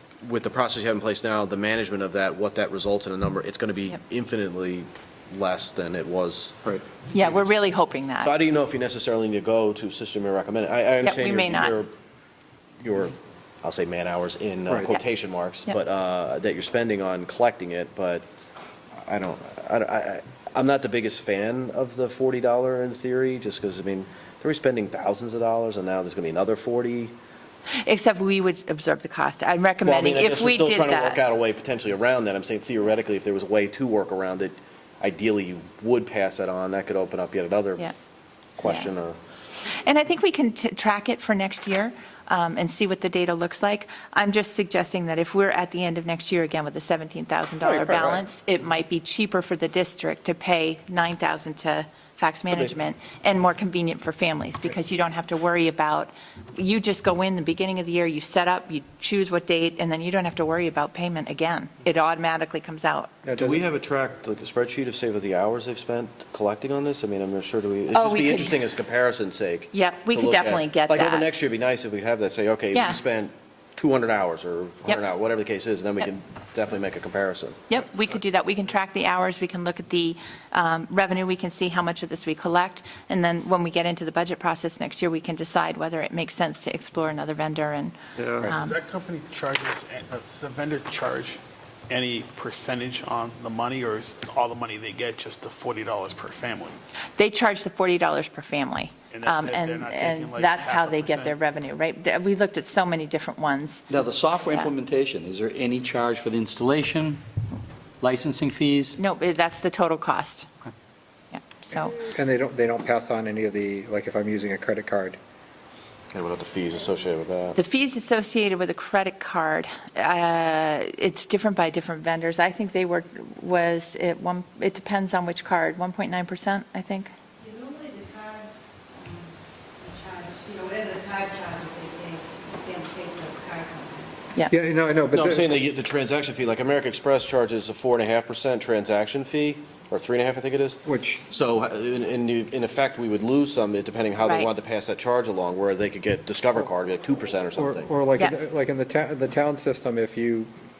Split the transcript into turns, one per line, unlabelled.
with the process you have in place now, the management of that, what that results in a number, it's going to be
Yep.
infinitely less than it was. Right.
Yeah, we're really hoping that.
So I do not know if you necessarily need to go to system you recommend? I, I understand
we may
your-
not.
your, your, I'll say man-hours in uh,
Right.
Yep.
quotation marks,
Yep.
but, uh, that you're spending on collecting it, but I don't, I, don't- I, I- I'm not the biggest fan of the forty dollar in theory, just because, I mean, they were spending thousands of dollars and now there's gonna be another forty.
Except we would absorb the cost. I'm
Well, I mean,
recommending
I guess
if
we're
we
still
did
trying to work
that.
out a way potentially around that. I'm saying theoretically, if there was a way to work around it, ideally you would pass that on. That could open up yet
Yeah.
another question or.
And I think we can t- track it for next year um, and see what the data looks like. I'm just suggesting that if we're at the end of next year again with a
Right,
$17,000
Oh, right, right.
balance, it might be cheaper for the district to pay 9,000 to fax management and more convenient for families because you don't have to worry about, you just go in the beginning of the year, you set up, you choose what date, and then you don't have to worry about payment again. It automatically comes out.
Do we have a track, like a spreadsheet of, say, of the hours they've spent collecting on this? I mean, I'm not sure, do we, it'd
Oh,
just
we
be
could-
interesting as comparison's sake.
Yep, we
to
could
look at.
definitely get
Like, over
that.
next year, it'd be nice if we have that, say, okay,
Yeah.
we spent 200 hours or 100
Yep.
hours, whatever the case is, and then we
Yep.
can definitely make a comparison.
Yep, we could do that. We can track the hours, we can look at the um, revenue, we can see how much of this we collect, and then when we get into the budget process next year, we can decide whether it makes sense to explore another vendor and,
Yeah.
um,
Does that company charges, does the vendor charge any percentage on the money, or is all the money they get just the $40 per family?
they charge the $40 per family.
And that's
Um,
it, they're not taking,
and
like,
that's
half
how
a
they get their
percent?
revenue, right? Th- We looked at so many different ones.
Now, the software
Yeah.
implementation, is there any charge for the installation, licensing fees?
No, eh, that's the total cost. Yeah, so,
And they don't, they don't pass on any of the, like if I'm using a credit card,
And what are the fees associated with that?
the fees associated with a credit card, uh, it's different by different vendors. I think they were, was, it one, it depends on which card, 1.9%, I think?
Yeah, Normally the cards, um, are charged, you know, whatever the card charges, they pay, they pay the card company.
yeah, I know, I know, but.
No, I'm
the-
saying the, the transaction fee, like American Express charges a 4.5% transaction fee, or 3.5, I think it is.
Which,
So uh, in, in, the- in effect, we would lose some, uh, depending how they
Right.
wanted to pass that charge along, where they could get Discover Card, like 2% or
or,
something.
or like, in
Yeah.
the- like in the town, the town system, if you